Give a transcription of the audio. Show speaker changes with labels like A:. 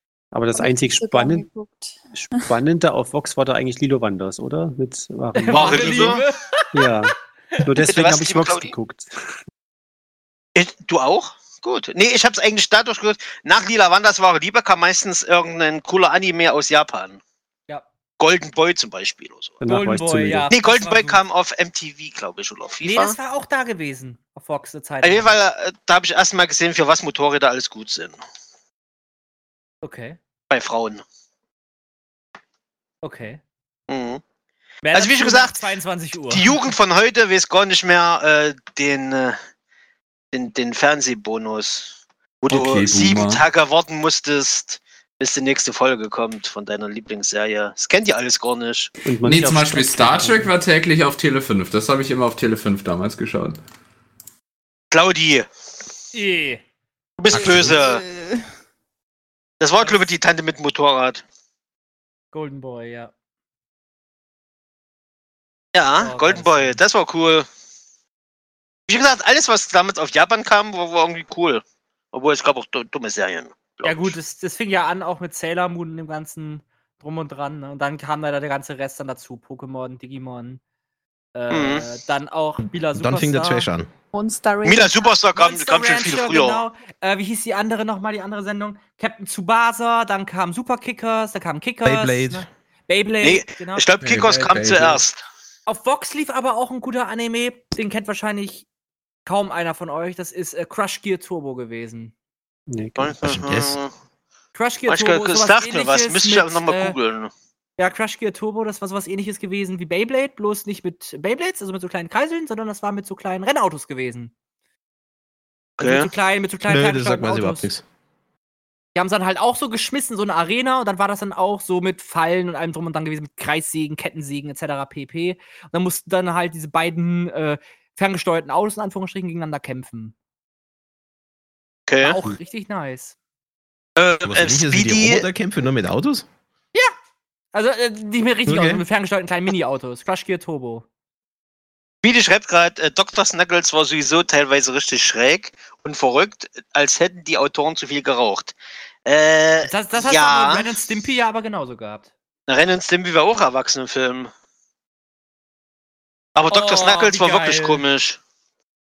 A: Aber das einzig Spannende, Spannende auf Vox war da eigentlich Lilo Wanders, oder? Mit Warin.
B: Wahre Liebe.
A: Ja. Nur deswegen
B: was,
A: habe ich
B: liebe
A: Vox
B: Claudi?
A: geguckt.
B: Ich, Äh, du auch? Gut. Nee, ich hab's eigentlich dadurch gehört. Nach Lila Wanders wahre Liebe kam meistens irgendein cooler Anime aus Japan.
C: Ja.
B: Golden Boy zum Beispiel oder so.
A: Danach war ich
C: Golden
A: zu
C: Boy,
A: müde.
C: ja.
B: Nee, Golden
C: das war
B: Boy
C: gut.
B: kam auf MTV, glaube ich, oder auf
C: Nee,
B: FIFA.
C: das war auch da gewesen. Auf Fox eine Zeit.
B: Auf jeden
C: lang.
B: Fall, äh, da habe ich erstmal gesehen, für was Motorräder alles gut sind.
C: Okay,
B: Bei Frauen.
C: okay.
B: Mhm.
C: Mehr
B: Also, wie schon
C: dazu nach
B: gesagt,
C: 22 Uhr.
B: Die Jugend von heute weiß gar nicht mehr äh, den, äh, den, den Fernsehbonus, wo
D: Okay, Boomer.
B: du sieben Tage warten musstest, bis die nächste Folge kommt von deiner Lieblingsserie. Das kennt ihr alles gar nicht.
A: Und
D: nee,
A: sieht
D: zum
A: auf
D: Beispiel Star
A: Stark-
D: Trek war täglich auf Tele 5. Das habe ich immer auf Tele 5 damals geschaut.
B: Claudi,
C: Eh.
B: du bist böse.
E: Äh,
B: Das Wort über die Tante mit dem Motorrad.
C: Golden Boy, ja.
B: Ja,
C: Oh,
B: Golden
C: ganz
B: Boy,
C: schön.
B: das war cool. Wie gesagt, alles, was damals auf Japan kam, war, war irgendwie cool. Obwohl es gab auch du- dumme Serien. glaub
C: Ja
B: ich.
C: gut, das, das fing ja an auch mit Sailor Moon und dem ganzen Drum und Dran. Ne? Und dann kam leider der ganze Rest dann dazu. Pokémon, Digimon. Äh,
B: Mhm.
C: Dann auch Bila Superstar.
F: Dann fing der Trash an.
E: Monster Race.
B: Mila Superstar kam,
C: Monster
B: kam schon viel
C: Rancher,
B: früher.
C: Genau. Äh, wie hieß die andere nochmal, die andere Sendung? Captain Tsubasa, dann kam Super Kickers, dann kam Kickers.
F: Beyblade.
C: Ne? Beyblade,
B: Nee,
C: genau.
B: Ich glaube,
F: Baby,
B: Kikos kam
F: Baby.
B: zuerst.
C: Auf Vox lief aber auch ein guter Anime, den kennt wahrscheinlich kaum einer von euch. Das ist äh, Crush Gear Turbo gewesen.
A: Nee, gar nicht.
B: Was
F: ist denn das?
C: Crush Gear
B: Ich
C: Turbo ist sowas
B: dachte mir was,
C: ähnliches
B: müsste ich
C: mit,
B: aber nochmal
C: äh,
B: googeln.
F: Also
C: Ja, Crush Gear Turbo, das war sowas ähnliches gewesen wie Beyblade, bloß nicht mit Beyblades, also mit so kleinen Kreiseln, sondern das war mit so kleinen Rennautos gewesen. Also
B: Okay.
C: Mit so kleinen, mit so kleinen
F: Nö, das
C: ferngesteuerten
F: sagt man überhaupt
C: Autos.
F: nichts.
B: Äh,
C: Die haben es dann halt auch so geschmissen, so eine Arena, und dann war das dann auch so mit Fallen und allem drum und dran gewesen, mit Kreissägen, Kettensägen etc. pp. Und dann mussten dann halt diese beiden äh, ferngesteuerten Autos in Anführungsstrichen gegeneinander kämpfen.
B: Okay.
C: War auch richtig nice.
B: Äh,
F: Was
B: äh,
F: nicht, sind die
B: Speedy,
F: Roboterkämpfe nur mit Autos?
C: Also äh, nicht mehr richtig
F: Okay.
C: Autos, mit ferngesteuerten kleinen Mini-Autos. Crush Gear Turbo.
B: Speedy schreibt gerade, äh, Dr. Snuggles war sowieso teilweise richtig schräg und verrückt, als hätten die Autoren zu viel geraucht. Äh,
C: Das, das hat
B: ja.
C: Ren und Stimpy ja aber genauso gehabt.
B: Ren und Stimpy war auch erwachsen im Film. Aber Dr.
C: Oh,
B: Snuggles
C: wie
B: war wirklich
C: geil.
B: komisch.